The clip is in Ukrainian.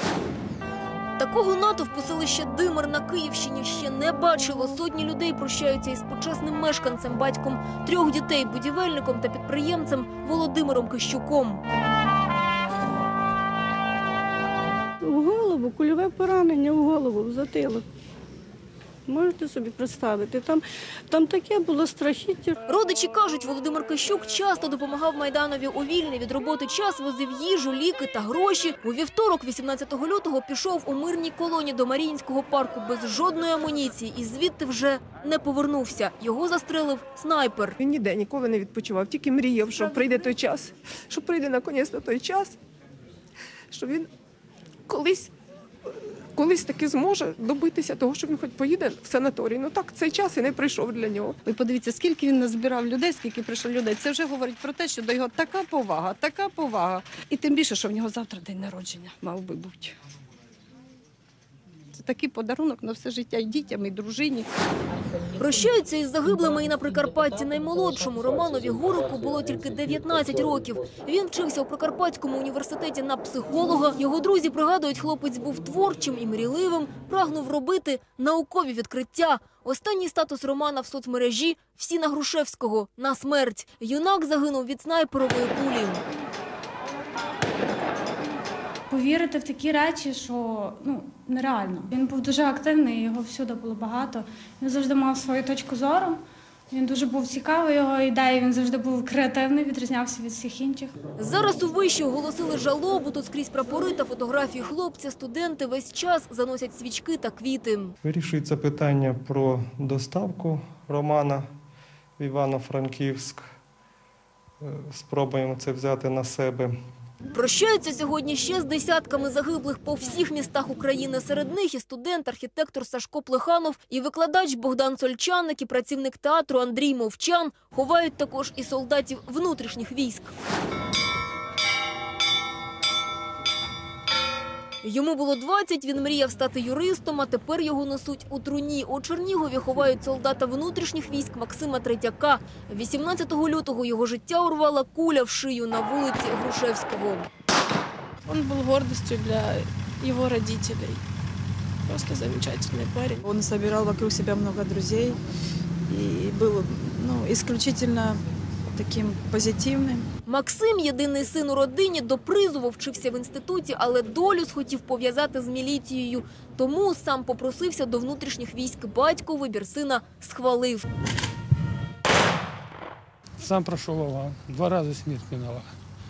Такого натовпу селище Димир на Київщині ще не бачило. Сотні людей прощаються із почесним мешканцем, батьком трьох дітей, будівельником та підприємцем Володимиром Кищуком. Голову, кульове поранення в голову, в затилок. Можете собі представити, там, там таке було страхіття. Родичі кажуть, Володимир Кищук часто допомагав Майданові у вільний від роботи час, возив їжу, ліки та гроші. У вівторок, 18 лютого, пішов у мирній колоні до Маріїнського парку без жодної амуніції і звідти вже не повернувся. Його застрелив снайпер. Він ніде ніколи не відпочивав, тільки мріяв, що прийде той час, що прийде наконець той час, що він колись, колись таки зможе добитися того, що він хоч поїде в санаторій. Ну так цей час і не прийшов для нього. Ви подивіться, скільки він назбирав людей, скільки прийшло людей. Це вже говорить про те, що до його така повага, така повага. І тим більше, що в нього завтра день народження мав би бути. Такий подарунок на все життя і дітям, і дружині. Прощаються із загиблими і на Прикарпатті наймолодшому Романові Гурику було тільки 19 років. Він вчився у Прикарпатському університеті на психолога. Його друзі пригадують, хлопець був творчим і мрійливим, прагнув робити наукові відкриття. Останній статус Романа в соцмережі – всі на Грушевського, на смерть. Юнак загинув від снайперової кулі. Повірити в такі речі, що ну нереально. Він був дуже активний, його всюди було багато. Він завжди мав свою точку зору. Він дуже був цікавий його ідеї. Він завжди був креативний, відрізнявся від всіх інших. Зараз у виші оголосили жалобу. Тут скрізь прапори та фотографії хлопця. Студенти весь час заносять свічки та квіти. Вирішується питання про доставку Романа в Івано-Франківськ. Е, Спробуємо це взяти на себе. Прощаються сьогодні ще з десятками загиблих по всіх містах України. Серед них і студент, архітектор Сашко Плеханов, і викладач Богдан Сольчаник, і працівник театру Андрій Мовчан. Ховають також і солдатів внутрішніх військ. Йому було 20, він мріяв стати юристом, а тепер його носуть у труні. У Чернігові ховають солдата внутрішніх військ Максима Третяка. 18 лютого його життя урвала куля в шию на вулиці Грушевського. Він був гордістю для його батьків. Просто замечательный парень. Він собирал вокруг себя много друзей і был ну, ісключительно таким позитивным. Максим, єдиний син у родині, до призову вчився в інституті, але долю схотів пов'язати з міліцією. Тому сам попросився до внутрішніх військ. Батько вибір сина схвалив. Сам прошел его, два раза смерть миновала.